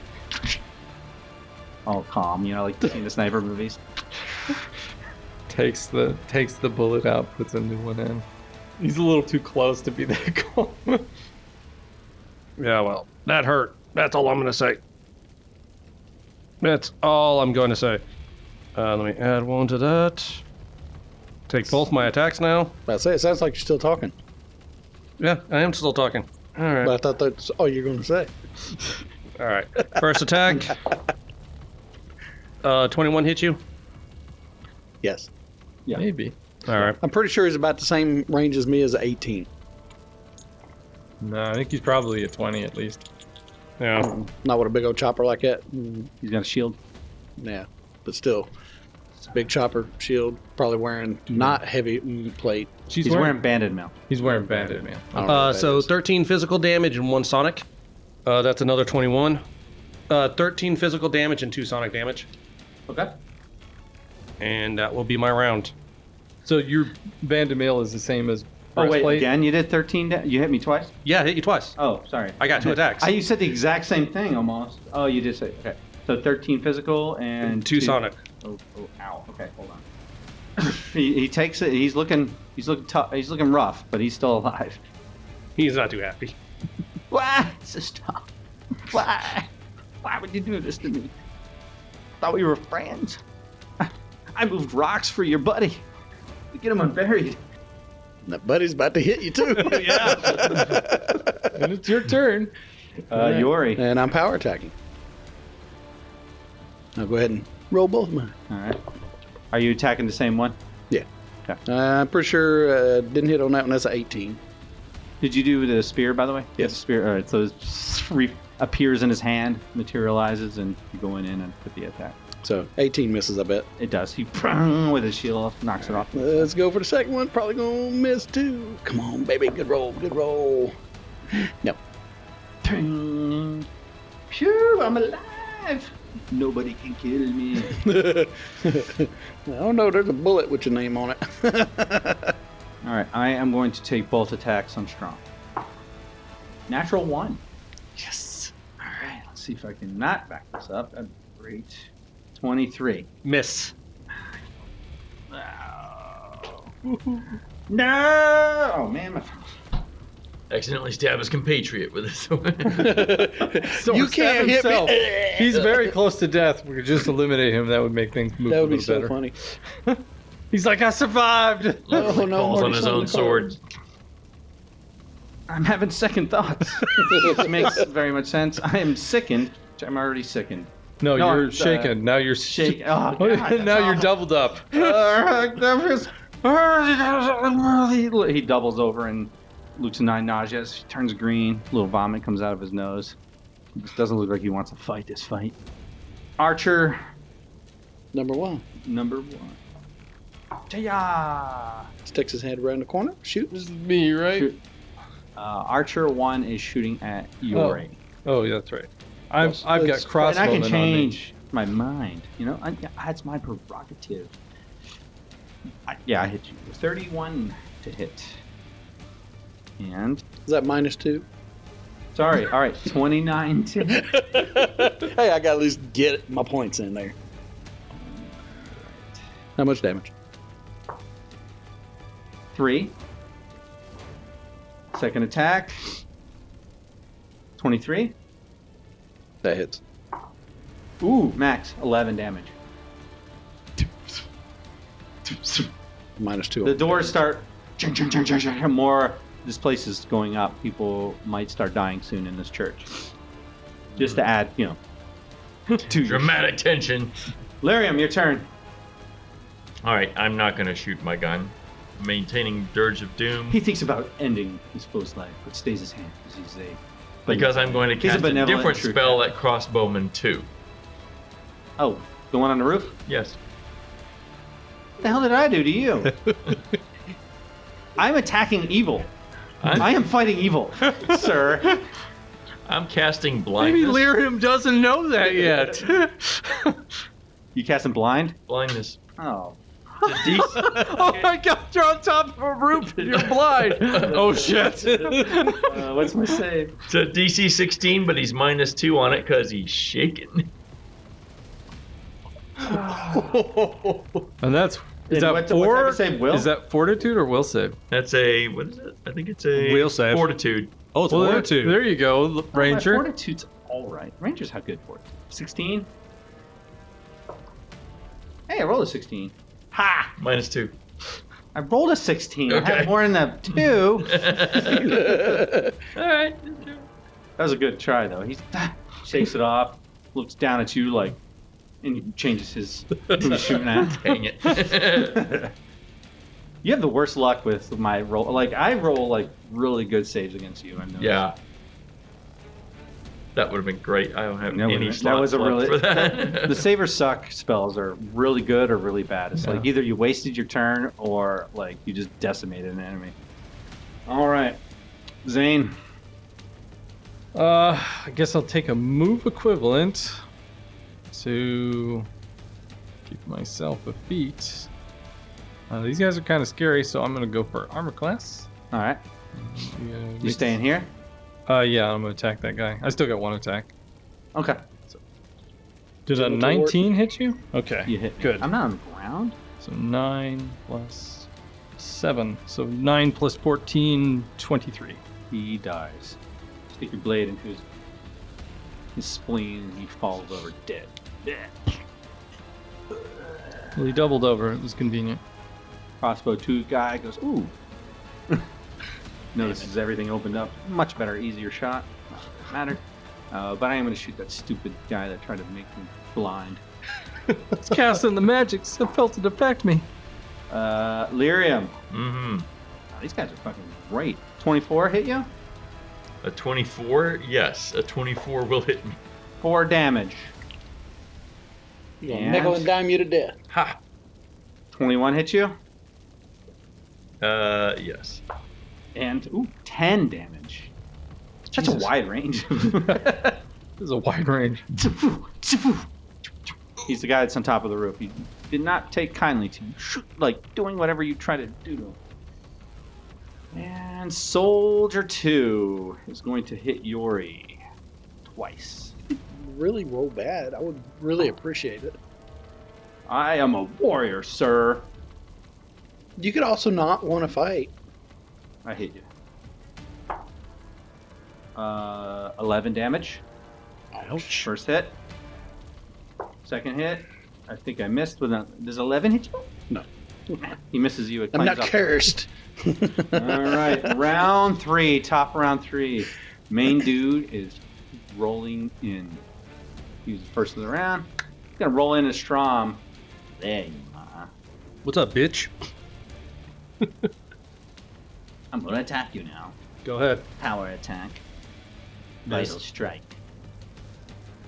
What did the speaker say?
All calm, you know, like you see in the sniper movies. Takes the takes the bullet out, puts a new one in. He's a little too close to be that calm. Yeah, well, that hurt. That's all I'm going to say. That's all I'm going to say. Uh, let me add one to that. Take both my attacks now. I say, it sounds like you're still talking. Yeah, I am still talking. All right. But I thought that's all you're going to say. all right. First attack. Uh, 21 hit you? Yes. Yeah. Maybe. All right. I'm pretty sure he's about the same range as me as 18. No, I think he's probably a twenty at least. Yeah. Not with a big old chopper like that. Mm, He's got a shield. yeah, but still. It's a big chopper, shield, probably wearing not heavy mm, plate. She's He's wearing banded mail. he's wearing bandit man. I don't know Uh, what that so is. 13 physical damage and one sonic. Uh, that's another 21. Uh, 13 physical damage and two sonic damage. Okay. And that will be my round. So your bandit mail is the same as Oh wait, breastplate? again? You did thirteen. Da- you hit me twice. Yeah, I hit you twice. Oh, sorry. I got two attacks. I, you said the exact same thing almost. Oh, you did say okay. So thirteen physical and two sonic. Oh, oh, ow. Okay, hold on. he, he takes it. He's looking. He's looking tough. He's looking rough, but he's still alive. He's not too happy. Why? Stop. Why? Why would you do this to me? Thought we were friends. I moved rocks for your buddy. We get him unburied. And that buddy's about to hit you too. and it's your turn. Uh, Yori. And I'm power attacking. Now go ahead and roll both of mine. All right. Are you attacking the same one? Uh, I'm pretty sure uh, didn't hit on that one. That's an 18. Did you do the spear, by the way? Yes. The spear. All right. So it re- appears in his hand, materializes, and you go in and put the attack. So 18 misses, I bet. It does. He with his shield off, knocks it off. Let's go for the second one. Probably gonna miss too. Come on, baby. Good roll. Good roll. Ping. Phew! I'm alive. Nobody can kill me. oh no, there's a bullet with your name on it. All right, I am going to take both attacks on Strong. Natural one. yes. All right, let's see if I can not back this up. That'd be great. 23. Miss. No! Oh, man. My... Accidentally stab his compatriot with this one. you can't hit himself. me. He's very close to death. We could just eliminate him. That would make things move That a would be little so better. funny. He's like, I survived. Oh, He no, Falls Marty's on his on the own card. sword. I'm having second thoughts. this makes very much sense. I am sickened. which I'm already sickened. No, No, you're I'm, uh, shaken. Now you're Shake. shaken. Oh, God, now you're that's doubled up. awful. he doubles over and Luke's nine nauseous. He turns green. A little vomit comes out of his nose. It just doesn't look like he wants to fight this fight. Archer Number one. number one. Taya! Sticks his head around the corner, shoots. This is me, right? Shoot. Uh, Archer one is shooting at Yuri. Oh, yeah, that's right. I'm, Yes, I've got that's- and I crossbowmen can on me. change my mind. You know, I, that's my prerogative. I, yeah, I hit you. 31 to hit. And, Is that minus two? sorry, all right, 29 to hit. hey, I got at least get my points in there. How much damage? 3. Second attack. 23. That hits. Ooh, max, 11 damage. Minus two. The doors start. ching, ching, ching, ching, ching, More. This place is going up. People might start dying soon in this church. Just to add, you know. to your- Dramatic tension. Larium, your turn. All right, I'm not gonna shoot my gun. Maintaining dirge of doom He thinks about ending his foe's life, but stays his hand because he's a. because I'm going to He's a cast a, benevolent different true spell at crossbowmen too. Oh, the one on the roof? Yes. What the hell did I do to you? I'm attacking evil. I'm, I am fighting evil, sir. I'm casting Maybe blindness. Lyrium doesn't know that yet. You cast him blind? blindness. Oh. oh my god, you're on top of a roof and you're blind. Oh shit. Uh, what's my save? It's a DC 16, but he's minus two on it because he's shaken. and that's is And that what- what's that four? to save, will? Is that fortitude or will save? That's a what is it? I think it's a Will save. fortitude. Oh, it's Well, there, fortitude. there you go, My Ranger. fortitude's all right. Rangers have good fortitude. 16? Hey, I rolled a 16. Ha! Minus two. I rolled a 16. I had Okay. more than a 2. All right. That was a good try, though. He shakes it off, looks down at you like, and changes his who he's shooting at. Dang it. You have the worst luck with my roll. Like I roll like really good saves against you. I know. yeah. That would have been great. I don't have That would've any been- that slots was a left really- for that. The saver suck spells are really good or really bad. It's like either you wasted your turn or like you just decimated an enemy. All right, Zane. Uh, I guess I'll take a move equivalent to give myself a feat. Uh, these guys are kind of scary, so I'm gonna go for armor class. All right, Yeah, you staying here? Uh, yeah, I'm gonna attack that guy. I still got one attack. Okay, Did a Total 19 hit you? Okay. you hit. me. Good. I'm not on the ground. So 9 plus 7. So 9 plus 14, 23. He dies. Stick your blade into his, his spleen, and he falls over dead. Well, he doubled over. It was convenient. Crossbow two guy goes, ooh. Notices everything opened up. Much better, easier shot. Doesn't matter. Uh, but I am going to shoot that stupid guy that tried to make me blind. It's casting the magic. So felt it affect me. Uh, Lyrium. mm-hmm. Wow, these guys are fucking great. 24 hit you? A 24? Yes, a 24 will hit me. Four damage. You gonna Yeah. nickel and dime you to death. Ha! 21 hit you? Uh, yes. And, ooh, 10 damage. That's Jesus. a wide range. This is a wide range. He's the guy that's on top of the roof. He did not take kindly to shoot, like doing whatever you try to do to him. And Soldier 2 is going to hit Yori twice. Really roll bad. I would really appreciate it. I am a warrior, sir. You could also not want to fight. I hate you. Uh, 11 damage. Ouch. First hit. Second hit. I think I missed with a. Does 11 hit you? No. He misses you. It I'm climbs not up. cursed. All right. Round three. Top round three. Main dude is rolling in. He's the first of the round. He's going to roll in a Strom. There you are. What's up, bitch? I'm going to attack you now. Go ahead. Power attack. Nice. Vital strike.